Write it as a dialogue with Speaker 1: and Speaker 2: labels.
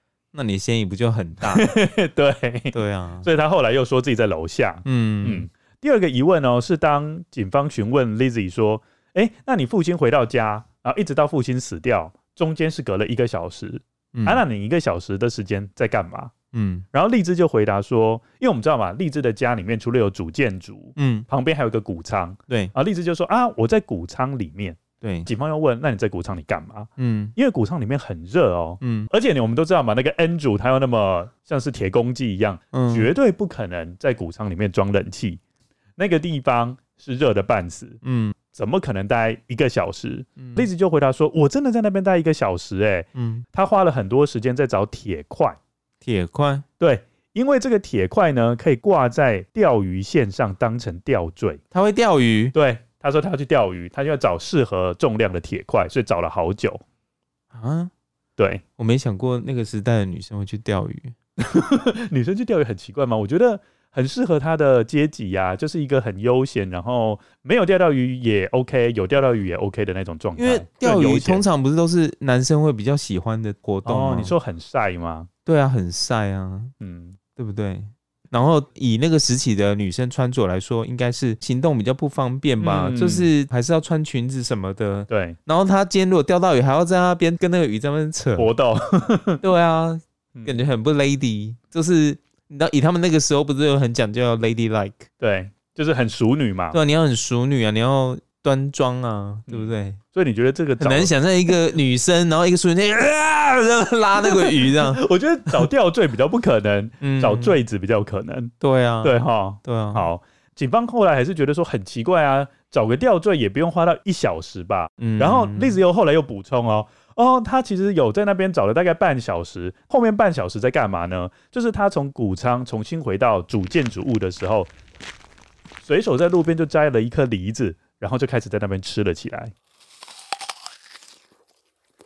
Speaker 1: 那你嫌疑不就很 大？
Speaker 2: 对，
Speaker 1: 对啊，
Speaker 2: 所以他后来又说自己在楼下。
Speaker 1: 嗯
Speaker 2: 嗯，第二个疑问哦，是当警方询问 Lizzy 说：“哎、那你父亲回到家，然后一直到父亲死掉，中间是隔了一个小时，
Speaker 1: 嗯
Speaker 2: 啊，那你一个小时的时间在干嘛？
Speaker 1: 嗯
Speaker 2: 然后荔枝就回答说，因为我们知道嘛，荔枝的家里面除了有主建筑，
Speaker 1: 嗯，
Speaker 2: 旁边还有一个谷仓
Speaker 1: 对
Speaker 2: 啊。荔枝就说啊，我在谷仓里面。
Speaker 1: 对，
Speaker 2: 警方又问，那你在谷仓里干嘛？
Speaker 1: 嗯
Speaker 2: 因为谷仓里面很热哦，
Speaker 1: 嗯
Speaker 2: 而且呢，我们都知道嘛，那个 N 主他又那么像是铁公鸡一样，
Speaker 1: 嗯，
Speaker 2: 绝对不可能在谷仓里面装冷气。那个地方是热的半死，
Speaker 1: 嗯
Speaker 2: 怎么可能待一个小时？
Speaker 1: 嗯
Speaker 2: 栗子就回答说：“我真的在那边待一个小时、欸，
Speaker 1: 嗯
Speaker 2: 他花了很多时间在找铁块，
Speaker 1: 铁块，
Speaker 2: 对，因为这个铁块呢可以挂在钓鱼线上当成吊坠。
Speaker 1: 他会钓鱼
Speaker 2: 对，他说他要去钓鱼，他就要找适合重量的铁块，所以找了好久。
Speaker 1: 啊。
Speaker 2: 对，
Speaker 1: 我没想过那个时代的女生会去钓鱼，
Speaker 2: 女生去钓鱼很奇怪吗？我觉得很适合她的阶级呀、就是一个很悠闲，然后没有钓到鱼也 OK，有钓到鱼也 OK 的那种状态。
Speaker 1: 因为钓
Speaker 2: 啊就很悠
Speaker 1: 鱼
Speaker 2: 闲
Speaker 1: 通常不啊是都是男生会比较喜欢的活动
Speaker 2: 哦
Speaker 1: 吗，
Speaker 2: 你说很晒吗？
Speaker 1: 对啊，很晒啊，
Speaker 2: 嗯，
Speaker 1: 对不对？然后以那个时期的女生穿着来说，应该是行动比较不方便吧，
Speaker 2: 嗯
Speaker 1: 就是还是要穿裙子什么的。
Speaker 2: 对，
Speaker 1: 然后她今天如果钓到鱼，还要在那边跟那个鱼在那边扯，
Speaker 2: 搏斗，
Speaker 1: 对啊，
Speaker 2: 嗯
Speaker 1: 感觉很不 lady。就是你知道，以他们那个时候不是有很讲究 lady like，
Speaker 2: 对，就是很熟女嘛。
Speaker 1: 对啊，你要很淑女啊，你要端庄啊，对不对？
Speaker 2: 所以你觉得这个
Speaker 1: 很
Speaker 2: 嗯找
Speaker 1: 难想象一个女生，然后一个淑女在啊，然后拉那个鱼这 样，
Speaker 2: 我觉得找吊坠比较不可能，
Speaker 1: 嗯
Speaker 2: 找坠子比较有可能。
Speaker 1: 对啊，
Speaker 2: 对哈，
Speaker 1: 对啊，，
Speaker 2: 好，警方后来还是觉得说很奇怪啊，找个吊坠也不用花到一小时吧。
Speaker 1: 嗯
Speaker 2: 然后栗子又后来又补充哦，哦，他其实有在那边找了大概半小时，后面半小时在干嘛呢？就是他从谷仓重新回到主建筑物的时候，随手在路边就摘了一颗梨子，然后就开始在那边吃了起来，